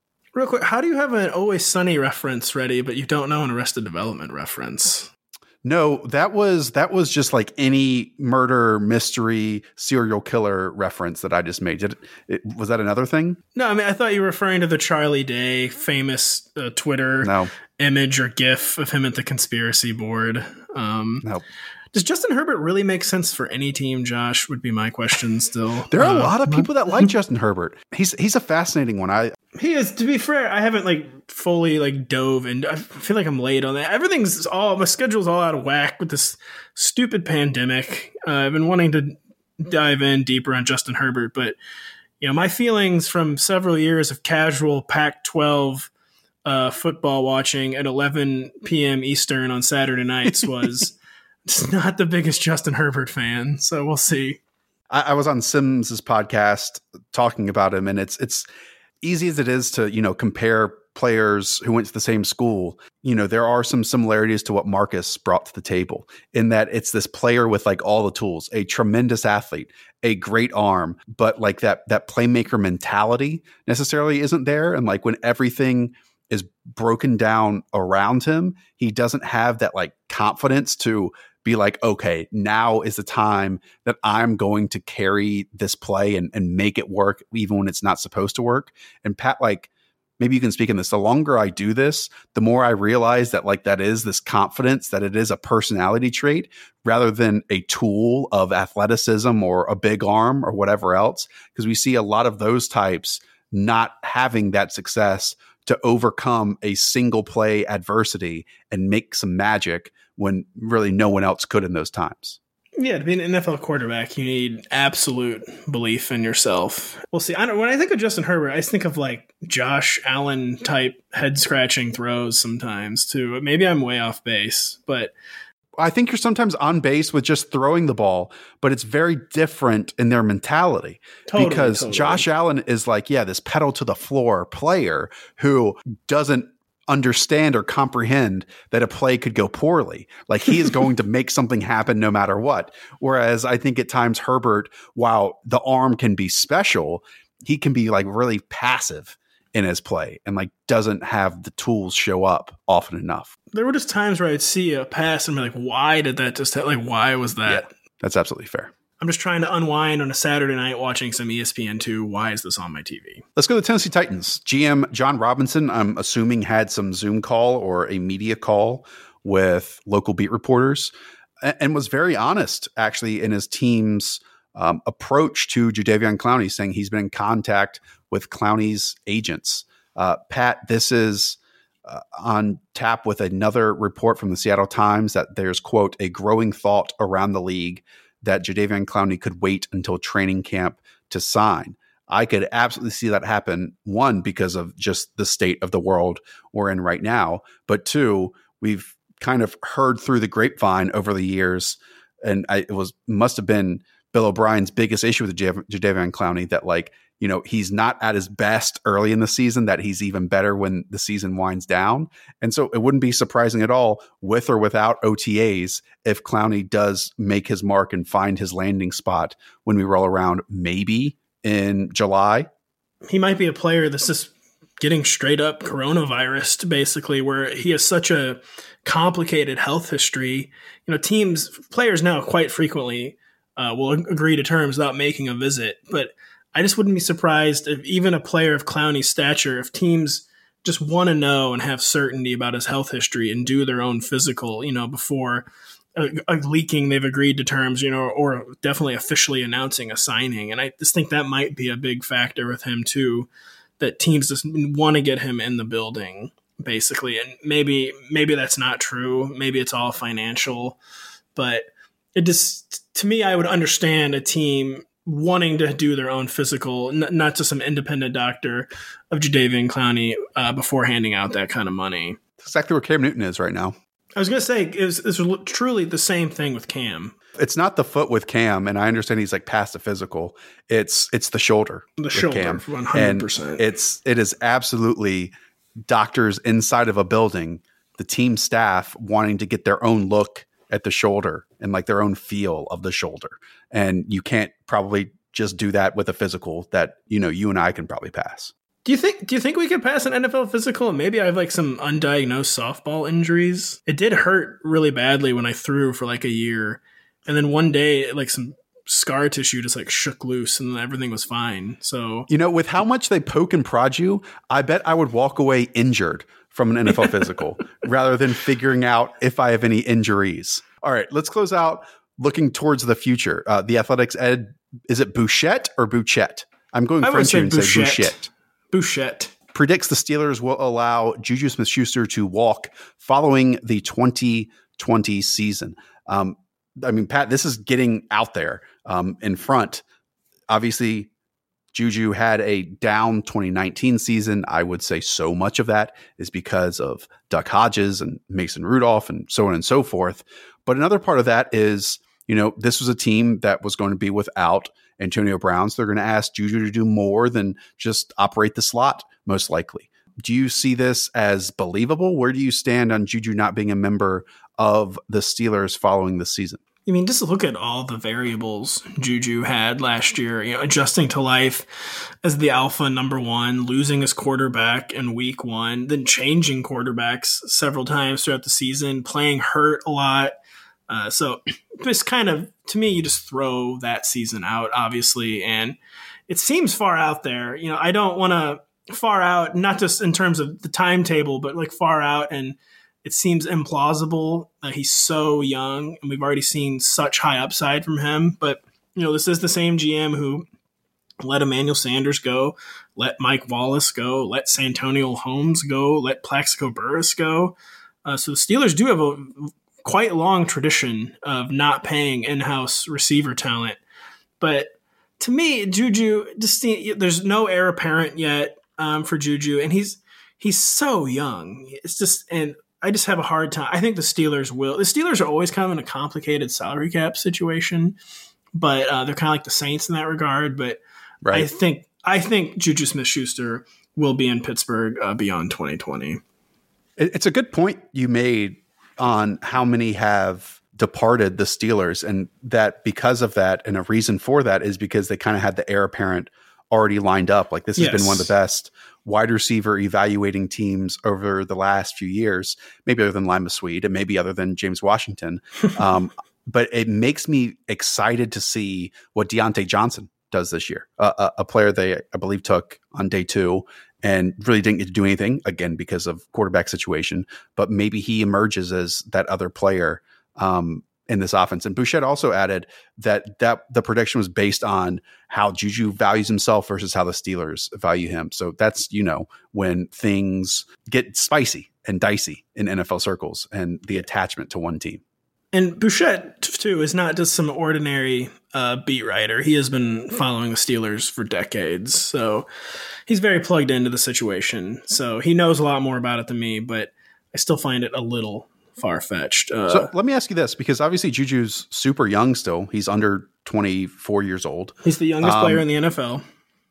Real quick, how do you have an Always Sunny reference ready, but you don't know an Arrested Development reference? No, that was that was just like any murder mystery serial killer reference that I just made. Did it, it, was that another thing? No, I mean I thought you were referring to the Charlie Day famous uh, Twitter no. Image or GIF of him at the conspiracy board. Um, no. Does Justin Herbert really make sense for any team? Josh would be my question. Still, there are uh, a lot of people that like Justin Herbert. He's he's a fascinating one. I he is. To be fair, I haven't like fully like dove and I feel like I'm late on that. Everything's all my schedule's all out of whack with this stupid pandemic. Uh, I've been wanting to dive in deeper on Justin Herbert, but you know my feelings from several years of casual Pac-12 uh, football watching at 11 p.m. Eastern on Saturday nights was. not the biggest Justin Herbert fan, so we'll see. I, I was on Simms's podcast talking about him, and it's it's easy as it is to you know compare players who went to the same school, you know, there are some similarities to what Marcus brought to the table in that it's this player with like all the tools, a tremendous athlete, a great arm, but like that that playmaker mentality necessarily isn't there and like when everything is broken down around him, he doesn't have that like confidence to be like, okay, now is the time that I'm going to carry this play and, and make it work, even when it's not supposed to work. And Pat, like, maybe you can speak in this. The longer I do this, the more I realize that, like, that is this confidence, that it is a personality trait rather than a tool of athleticism or a big arm or whatever else. Because we see a lot of those types not having that success to overcome a single play adversity and make some magic when really no one else could in those times. Yeah, to be an NFL quarterback, you need absolute belief in yourself. We'll see. I don't, when I think of Justin Herbert, I think of like Josh Allen type head scratching throws sometimes too. Maybe I'm way off base, but I think you're sometimes on base with just throwing the ball, but it's very different in their mentality totally, because totally. Josh Allen is like, yeah, this pedal to the floor player who doesn't understand or comprehend that a play could go poorly. Like he is going to make something happen no matter what. Whereas I think at times Herbert, while the arm can be special, he can be like really passive in his play and like doesn't have the tools show up often enough. There were just times where I'd see a pass and be like, why did that just like why was that? Yeah, that's absolutely fair. I'm just trying to unwind on a Saturday night watching some ESPN2. Why is this on my TV? Let's go to the Tennessee Titans. GM Jon Robinson, I'm assuming, had some Zoom call or a media call with local beat reporters and was very honest, actually, in his team's um, approach to Jadeveon Clowney, saying he's been in contact with Clowney's agents. Uh, Pat, this is uh, on tap with another report from the Seattle Times that there's, quote, a growing thought around the league that Jadeveon Clowney could wait until training camp to sign. I could absolutely see that happen. One, because of just the state of the world we're in right now. But two, we've kind of heard through the grapevine over the years, and I, it was must have been Bill O'Brien's biggest issue with Jadeveon Clowney that like you know, he's not at his best early in the season, that he's even better when the season winds down. And so it wouldn't be surprising at all, with or without OTAs, if Clowney does make his mark and find his landing spot when we roll around maybe in July. He might be a player that's just getting straight up coronavirus, basically, where he has such a complicated health history. You know, teams, players now quite frequently uh, will agree to terms without making a visit. But I just wouldn't be surprised if even a player of Clowney's stature, if teams just want to know and have certainty about his health history and do their own physical, you know, before uh, leaking they've agreed to terms, you know, or definitely officially announcing a signing. And I just think that might be a big factor with him too, that teams just want to get him in the building basically. And maybe maybe that's not true. Maybe it's all financial, but it just to me, I would understand a team wanting to do their own physical, n- not just some independent doctor of Jadeveon Clowney uh, before handing out that kind of money. That's exactly where Cam Newton is right now. I was going to say it's, it's truly the same thing with Cam. It's not the foot with Cam, and I understand he's like past the physical. It's it's the shoulder. The shoulder, one hundred percent. It's it is absolutely doctors inside of a building, the team staff wanting to get their own look at the shoulder and like their own feel of the shoulder. And you can't probably just do that with a physical that, you know, you and I can probably pass. Do you think do you think we could pass an NFL physical? Maybe I have like some undiagnosed softball injuries. It did hurt really badly when I threw for like a year. And then one day like some scar tissue just like shook loose and everything was fine. So You know, with how much they poke and prod you, I bet I would walk away injured from an NFL physical rather than figuring out if I have any injuries. All right, let's close out looking towards the future. Uh, the Athletic's Ed, is it Bouchette or Bouchette? I'm going French here and say Bouchette. Bouchette predicts the Steelers will allow Juju Smith Schuster to walk following the 2020 season. Um, I mean, Pat, this is getting out there um, in front. Obviously, Juju had a down 2019 season. I would say so much of that is because of Duck Hodges and Mason Rudolph and so on and so forth. But another part of that is, you know, this was a team that was going to be without Antonio Brown. So they're going to ask Juju to do more than just operate the slot, most likely. Do you see this as believable? Where do you stand on Juju not being a member of the Steelers following the season? I mean, just look at all the variables Juju had last year. You know, adjusting to life as the alpha number one, losing his quarterback in week one, then changing quarterbacks several times throughout the season, playing hurt a lot. Uh, so just kind of to me, you just throw that season out, obviously, and it seems far out there. You know, I don't want to far out, not just in terms of the timetable, but like far out and it seems implausible that he's so young and we've already seen such high upside from him. But, you know, this is the same GM who let Emmanuel Sanders go, let Mike Wallace go, let Santonio Holmes go, let Plaxico Burress go. Uh, so the Steelers do have a quite long tradition of not paying in-house receiver talent. But to me, Juju, just there's no heir apparent yet um, for Juju, and he's he's so young. It's just and I just have a hard time. I think the Steelers will. The Steelers are always kind of in a complicated salary cap situation, but uh, they're kind of like the Saints in that regard. But right. I think I think Juju Smith Schuster will be in Pittsburgh uh, beyond 2020. It's a good point you made on how many have departed the Steelers, and that because of that, and a reason for that is because they kind of had the heir apparent already lined up. Like this has been one of the best wide receiver evaluating teams over the last few years, maybe other than Limas Sweed and maybe other than James Washington. Um, but it makes me excited to see what Diontae Johnson does this year. Uh, a, a, player they, I believe, took on day two and really didn't get to do anything again because of quarterback situation. But maybe he emerges as that other player um, in this offense. And Bouchette also added that that the prediction was based on how Juju values himself versus how the Steelers value him. So that's you know when things get spicy and dicey in NFL circles and the attachment to one team. And Bouchette too is not just some ordinary uh, beat writer. He has been following the Steelers for decades, so he's very plugged into the situation. So he knows a lot more about it than me, but I still find it a little far fetched. Uh, so let me ask you this, because obviously Juju's super young still. He's under 24 years old. He's the youngest um, player in the NFL.